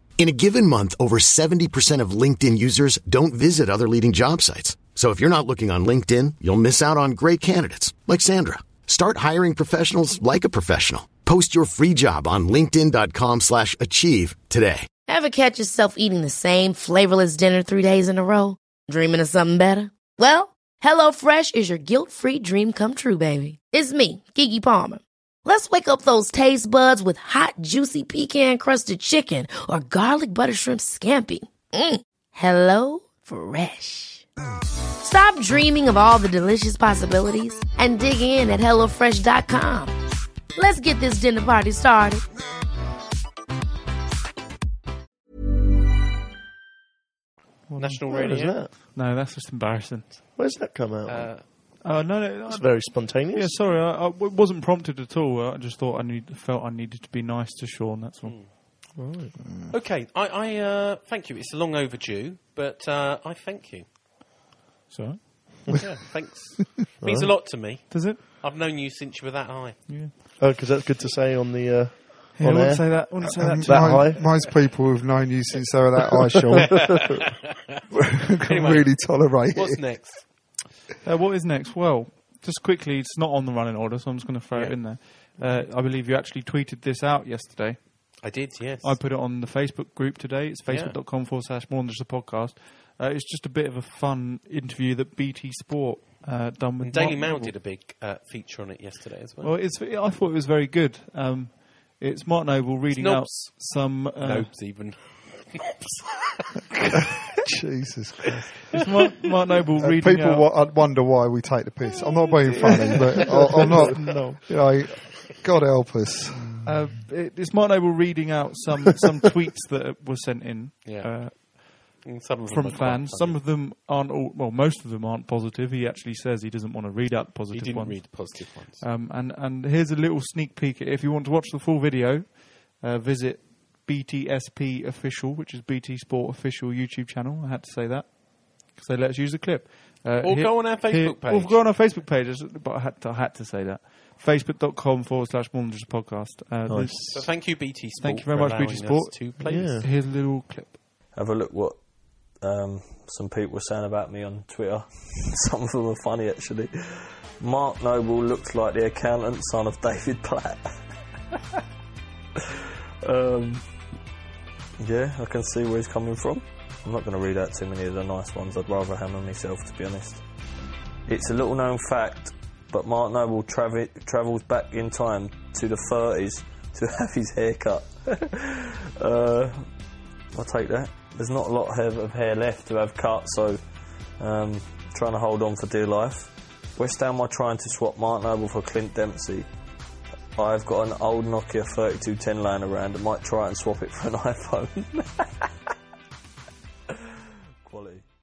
In a given month, over 70% of LinkedIn users don't visit other leading job sites. So if you're not looking on LinkedIn, you'll miss out on great candidates like Sandra. Start hiring professionals like a professional. Post your free job on linkedin.com/achieve slash achieve today. Ever catch yourself eating the same flavorless dinner three days in a row? Dreaming of something better? Well, HelloFresh is your guilt free dream come true, baby. It's me, Gigi Palmer. Let's wake up those taste buds with hot, juicy pecan crusted chicken or garlic butter shrimp scampi. Mm. Hello Fresh. Stop dreaming of all the delicious possibilities and dig in at HelloFresh.com. Let's get this dinner party started. National Where Radio. is that? No, that's just embarrassing. Where's that come out? Oh no, no it's very spontaneous. Yeah, sorry, I, I w- wasn't prompted at all. I just thought I need, felt I needed to be nice to Sean. That's all. Hmm. Okay, I, I uh, thank you. It's long overdue, but uh, I thank you. So Yeah, thanks. means a Alright. lot to me. Does it? I've known you since you were that high. Yeah. Oh, because that's good to say on the. Uh, Yeah, I on wouldn't air. say that- wouldn't say Um, that high. mine- Mine's people who've known you since they were that high, Sean. Can Anyway, really tolerate it. next? Uh, what is next? Well, just quickly, it's not on the running order, so I'm just going to throw it in there. Uh, I believe you actually tweeted this out yesterday. I did, yes. I put it on the Facebook group today. It's Yeah. facebook.com forward slash more than just a podcast. Uh, it's just a bit of a fun interview that BT Sport uh, done with And Daily Mark Mail Noble. did a big uh, feature on it yesterday as well. Well, it's, I thought it was very good. Um, it's Mark Noble reading Snobs. out some. Uh, Nobes even. Jesus Christ. It's Mark, Mark Noble Uh, reading people out. wa- I'd wonder why we take the piss. I'm not being funny, but I, I'm not. No. You know, God help us. Uh, it, it's Mark Noble reading out some, some tweets that were sent in Yeah. And some uh, of them from are quite fans. funny. Some of them aren't all, well, most of them aren't positive. He actually says he doesn't want to read out the He positive didn't ones. read the positive ones. Um, and, and here's a little sneak peek. If you want to watch the full video, uh, visit BTSP Official, which is BT Sport Official YouTube channel. I had to say that because they let us use the clip. Uh, Or go on our Facebook Or page. go on our Facebook page, That's- but I had to, I had to say that. Facebook.com forward slash More Than Just a podcast. Uh, Nice. this- So thank you, BT Sport, Thank you very for much, BT allowing us Sport. to play Yeah. this. Here's a little clip. Have a look what um, some people were saying about me on Twitter. some of them are funny actually. Mark Noble looks like the accountant son of David Platt. um, yeah, I can see where he's coming from. I'm not going to read out too many of the nice ones. I'd rather hammer myself, to be honest. It's a little known fact, but Mark Noble travi- travels back in time to the 30s to have his hair cut. uh, I'll take that. There's not a lot of of hair left to have cut, so um, trying to hold on for dear life. West Ham are trying to swap Mark Noble for Clint Dempsey. I've got an old Nokia 3210 lying around. I might try and swap it for an iPhone. Quality.